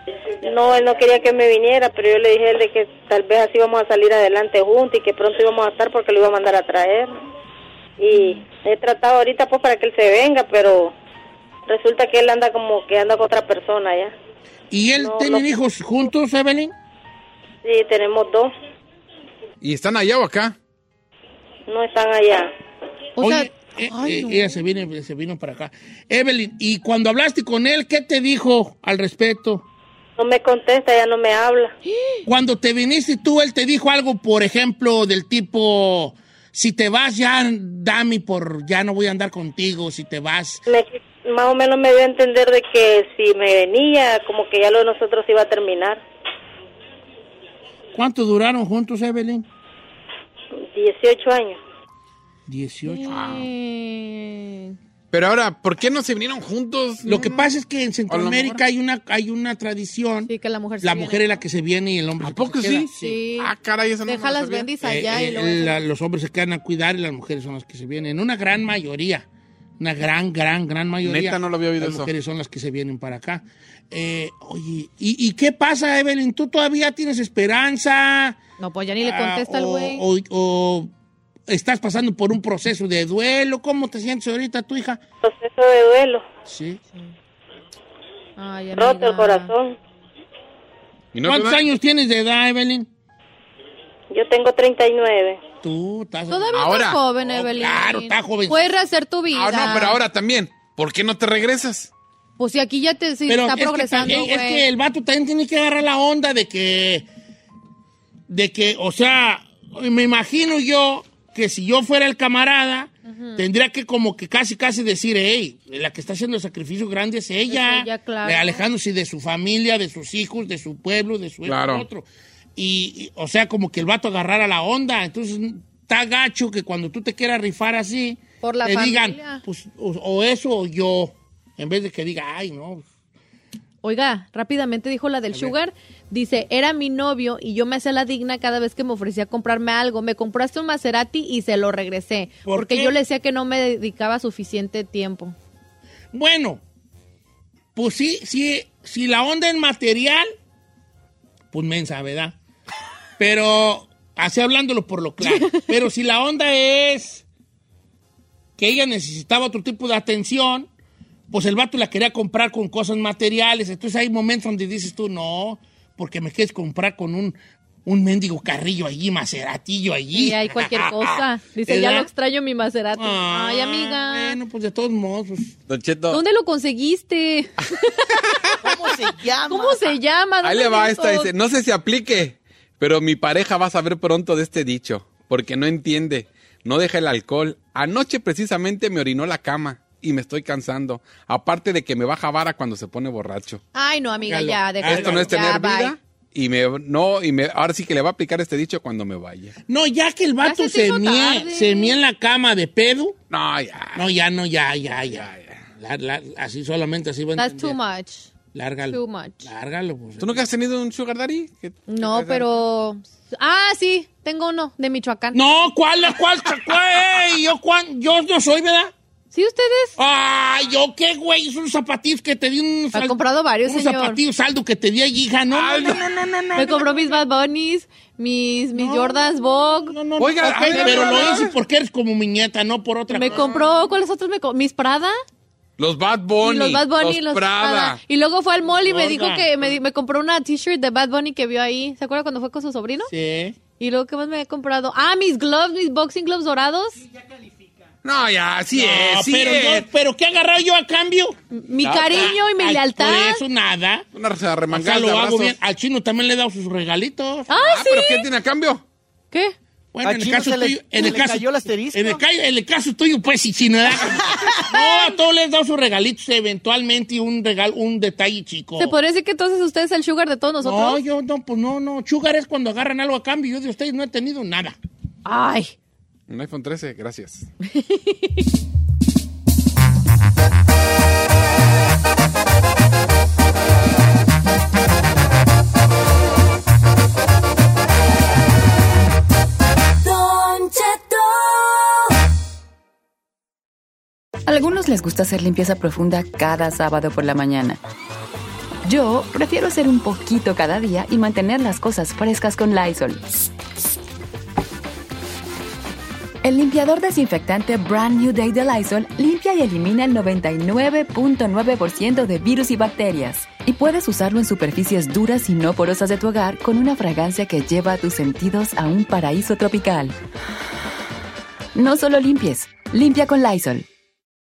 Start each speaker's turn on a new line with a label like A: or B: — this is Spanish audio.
A: No, él no quería que me viniera, pero yo le dije a él de que tal vez así vamos a salir adelante juntos y que pronto íbamos a estar porque lo iba a mandar a traer. Y he tratado ahorita pues para que él se venga, pero resulta que él anda como que anda con otra persona ya.
B: ¿Y él
A: No,
B: tienen
A: Oh, no.
B: hijos juntos, Evelyn?
A: Sí, tenemos dos,
C: ¿Y están allá o acá?
A: no están allá.
D: O
B: Oye,
D: sea,
B: eh,
D: ay,
B: eh,
D: no.
B: ella se vino, se vino para acá. Evelyn, ¿y cuando hablaste con él, qué te dijo al respecto?
A: No me contesta, ya no me habla.
B: Cuando te viniste tú, él te dijo algo, por ejemplo, del tipo, si te vas ya, dame por, ya no voy a andar contigo, si te vas.
A: Me- más o menos me dio a entender de que si me venía, como que ya lo de nosotros iba a terminar.
B: ¿Cuánto duraron juntos, Evelyn?
A: 18 años.
B: 18.
D: Eh,
C: Pero ahora, ¿por qué no se vinieron juntos?
B: Mm. Lo que
C: No,
B: pasa es que en Centroamérica hay una, hay una tradición,
D: Sí, que la mujer se
B: la
D: viene.
B: mujer es la que se viene y el hombre ¿A
C: poco sí?
D: Sí.
C: Ah, caray, eso no
D: Deja
C: me lo
D: las
C: sabía. Eh,
D: bendis allá y luego...
B: Eh, los hombres se quedan a cuidar y las mujeres son las que se vienen, una gran mayoría. Una gran, gran, gran mayoría.
C: Neta, no lo había oído
B: Las
C: eso.
B: mujeres son las que se vienen para acá. Eh, oye, ¿y, y qué pasa, Evelyn? ¿Tú todavía tienes esperanza?
D: No, pues ya ni le
B: Ah,
D: contesta al
B: o-
D: güey.
B: O, o estás pasando por un proceso de duelo. ¿Cómo te sientes ahorita, tu hija?
A: Proceso de duelo.
B: Sí.
D: Ay,
A: Roto el
D: amiga.
A: corazón.
C: ¿Y no te
B: ¿Cuántos
C: da-
B: años tienes de edad, Evelyn?
A: Yo tengo 39.
B: Tú estás...
D: Todavía
C: Ahora.
D: estás joven, Evelyn.
B: Oh, claro, está joven.
D: Puedes rehacer tu vida.
C: Ah, no, pero ahora también. ¿Por qué no te regresas?
D: Pues si aquí ya te si
B: Pero
D: está
B: es, que
D: progresando,
B: también-
D: güey.
B: es que el vato también tiene que agarrar la onda de que... De que, o sea, me imagino yo que si yo fuera el camarada, tendría que como que casi, casi decir, hey, la que está haciendo el sacrificio grande es ella.
D: Es ella, claro.
B: de Alejándose de su familia, de sus hijos, de su pueblo, de su esto,
C: Claro.
B: lo otro. Y, y, o sea, como que el vato agarrara la onda. Entonces, está gacho que cuando tú te quieras rifar así,
D: Por la
B: te digan,
D: familia.
B: pues, o, o eso o yo. En vez de que diga, ay, no,
D: Oiga, rápidamente dijo la del Sugar. Dice, era mi novio y yo me hacía la digna cada vez que me ofrecía comprarme algo. Me compraste un Maserati y se lo regresé.
B: ¿Por
D: porque
B: qué?
D: yo le decía que no me dedicaba suficiente tiempo.
B: Bueno, pues sí, sí, si la onda en material, pues mensa, ¿verdad? Pero, así hablándolo por lo claro, pero si la onda es que ella necesitaba otro tipo de atención, pues el vato la quería comprar con cosas materiales, entonces hay momentos donde dices tú, no, porque me quieres comprar con un, un mendigo carrillo allí, maceratillo allí.
D: Y hay cualquier cosa. Dice, ya lo
B: ¿Verdad?
D: extraño mi Maserati.
B: Ah,
D: Ay, amiga.
B: Bueno, pues de todos modos, pues,
C: Don Cheto,
D: ¿Dónde lo conseguiste?
E: ¿Cómo se llama?
D: ¿Cómo se llama?
C: ahí
D: ¿Dónde
C: le va
D: lo
C: esta. Dice,
D: cons-
C: no sé si aplique, pero mi pareja va a saber pronto de este dicho, porque no entiende. No deja el alcohol. Anoche precisamente me orinó la cama y me estoy cansando. Aparte de que me baja vara cuando se pone borracho.
D: Ay, no, amiga,
B: Déjalo.
D: ya, déjalo.
C: Esto no es
D: Ya,
C: tener
D: bye.
C: vida. Y me, no, y me, ahora sí que le va a aplicar este dicho cuando me vaya.
B: No, ya que el vato
D: se te
B: se
D: hizo
B: mie,
D: tarde.
B: se mie en la cama de pedo.
C: No, ya.
B: No, ya, no, ya, ya, ya. La- la- así solamente así va a
D: That's too
B: entender.
D: much.
B: Lárgalo.
D: Too much.
B: Lárgalo, pues.
C: ¿Tú nunca has tenido un sugar daddy? ¿Qué-
D: No, pero... Ah, sí, tengo uno de Michoacán.
B: No, ¿cuál, cuál, cuál? ey, yo, cuán- yo no soy, ¿verdad?
D: Sí, ustedes.
B: Ay, yo qué, güey, es un zapatillos que te di un
D: Ha comprado varios,
B: Un
D: señor.
B: zapatillo saldo que te di allí, hija. No, no, no, no, no, no.
D: Me compró mis Bad Bunnies, mis, mis Jordans Vogue.
B: Oiga,
D: Ok,
B: pero lo hice porque eres como mi nieta, no por otra
D: Me
B: cosa.
D: compró, ¿cuáles otros me compró? ¿Mis Prada?
C: Los Bad
D: Y
C: Bunny.
D: los Bad Bunny, los,
C: Prada.
D: Prada. Y luego fue al mall y me
C: Oiga.
D: dijo que me, me compró una t-shirt de Bad Bunny que vio ahí. ¿Se acuerda cuando fue con su sobrino?
B: Sí.
D: Y luego, ¿qué más me he comprado? Ah, mis gloves, mis boxing gloves dorados.
C: No, ya, así
B: No,
C: es. sí
B: pero,
C: es.
B: yo- pero ¿qué he agarrado yo a cambio?
D: Mi cariño y mi
B: Ay, pues,
D: lealtad.
B: por eso nada.
C: Una
B: O sea,
C: remangada.
B: lo hago
C: abrazos.
B: bien. Al chino también le he dado sus regalitos.
C: Ah, ¿Pero qué tiene a cambio?
D: ¿Qué?
B: Bueno,
C: Al
B: en el
C: chino
B: caso
C: se le-
B: tuyo.
C: se
B: en el
C: le
B: caso,
C: cayó el asterisco.
B: En el, ca- en el caso tuyo, pues, y chino, ¿verdad? No, a todos les he dado sus regalitos, eventualmente un regalo, un detalle chico.
D: ¿Se podría decir que entonces usted es el sugar de todos nosotros?
B: No, yo no, pues no, no. Sugar es cuando agarran algo a cambio. Yo de ustedes no he tenido nada.
D: Ay.
C: Un iPhone 13, gracias.
F: Don Cheto,
G: Algunos les gusta hacer limpieza profunda cada sábado por la mañana. Yo prefiero hacer un poquito cada día y mantener las cosas frescas con Lysol. El limpiador desinfectante Brand New Day de Lysol limpia y elimina el 99.9% de virus y bacterias. Y puedes usarlo en superficies duras y no porosas de tu hogar con una fragancia que lleva a tus sentidos a un paraíso tropical. No solo limpies, limpia con Lysol.